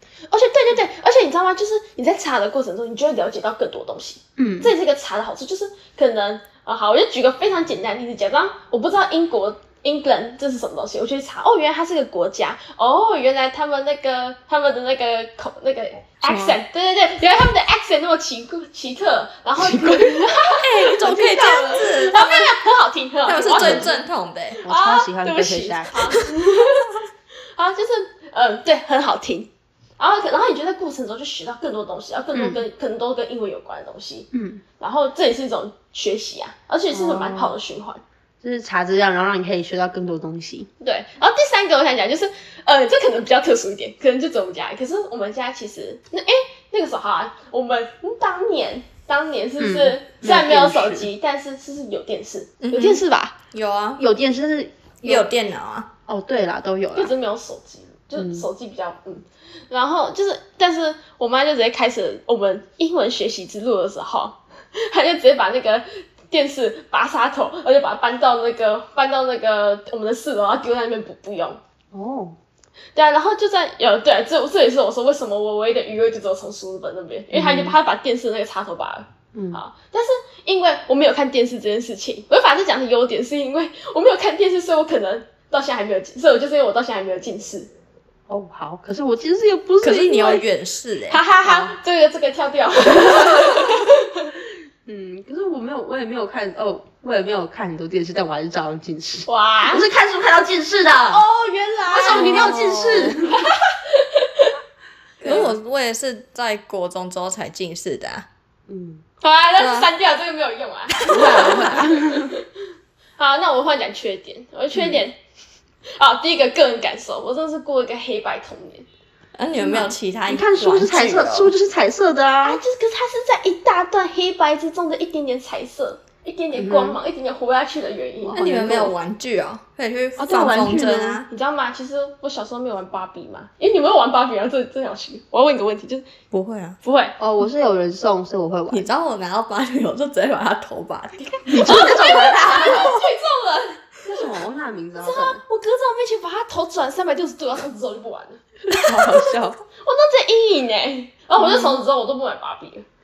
而且对对对，而且你知道吗？就是你在查的过程中，你就会了解到更多东西。嗯，这也是一个查的好处，就是可能啊、好，我就举个非常简单的例子，假装我不知道英国 England 这是什么东西，我就去查，哦，原来它是个国家，哦，原来他们那个他们的那个口那个什哦么 accent，对对对，原来他们的 accent 那么奇怪奇特，然后 哎、你怎么可以这样子？然后没有很好听，很好他们听，是我要最很正统的、欸。我超喜欢啊、对贝不贝起虾啊。啊，就是嗯，对，很好听。然后可，然后你就在过程中就学到更多东西，然后更多跟、更多跟英文有关的东西。嗯，哦然后这也是一种学习啊，而且是一种蛮好的循环。就是查资料，然后让你可以学到更多东西。对，然后第三个我想讲就是，呃，这可能比较特殊一点，可能就只有我们家。可是我们家其实那哎那个时候啊，我们嗯当年当年是不是、嗯虽然没有没有电手视机，但是是不是有电视？嗯哼有电视吧？有啊，有电视，但是也有电脑啊。哦，对啦，都有就啦只。是没有手机，就嗯手机比较嗯然后就是，但是我妈就直接开始我们英文学习之路的时候， 她就直接把那个电视拔插头，而且把它搬到那个搬到那个我们的四楼，然后丢在那边不不用。哦，对啊，然后就在有对，这这也是我说为什么我唯一的余味就只有从书本那边，因为他就他把电视那个插头拔了。嗯，好，但是因为我没有看电视这件事情，我法治讲的优点是因为我没有看电视，所以我可能到现在还没有进，所以我就是因为我到现在还没有近视，哦，好，可是我其实也不是，可是你有，远视哎、哈哈哈，这个这个跳 掉，嗯，可是我没有，我也没有看，哦，我也没有看很多电视，但我还是照样近视。哇我，啊是看书看到近视的，哦，原来为什么你没有近视？可是我我也是在国中之后才近视的、啊。嗯，好啊，对那啊删掉这个没有用啊。不会啊不会啊好，那我换讲缺点，我的缺点，好，第一个个人感受，我真的是过一个黑白童年。啊，你们没有其他、哦你看书是彩色，书，就是彩色的啊。啊，就是可是它是在一大段黑白之中的一点点彩色，一点点光芒，一点点活下去的原因。哇啊那你们没有玩具哦，可以去放对玩具风筝呢啊。你知道吗？其实我小时候没有玩芭比嘛，因为你们有玩芭比啊，这这小区。我要问一个问题，就是不会啊，不会，哦，我是有人送，所以我会玩。你知道我拿到芭比，我就直接把它头拔掉。你就是那种人啊？啊，我最重了，为什么我忘记他名字 了？我隔着我面前把他头转三百六十度，然后从此之后就不玩了，我好好笑。那这阴影呢、然后我就从此之后我都不买芭比了。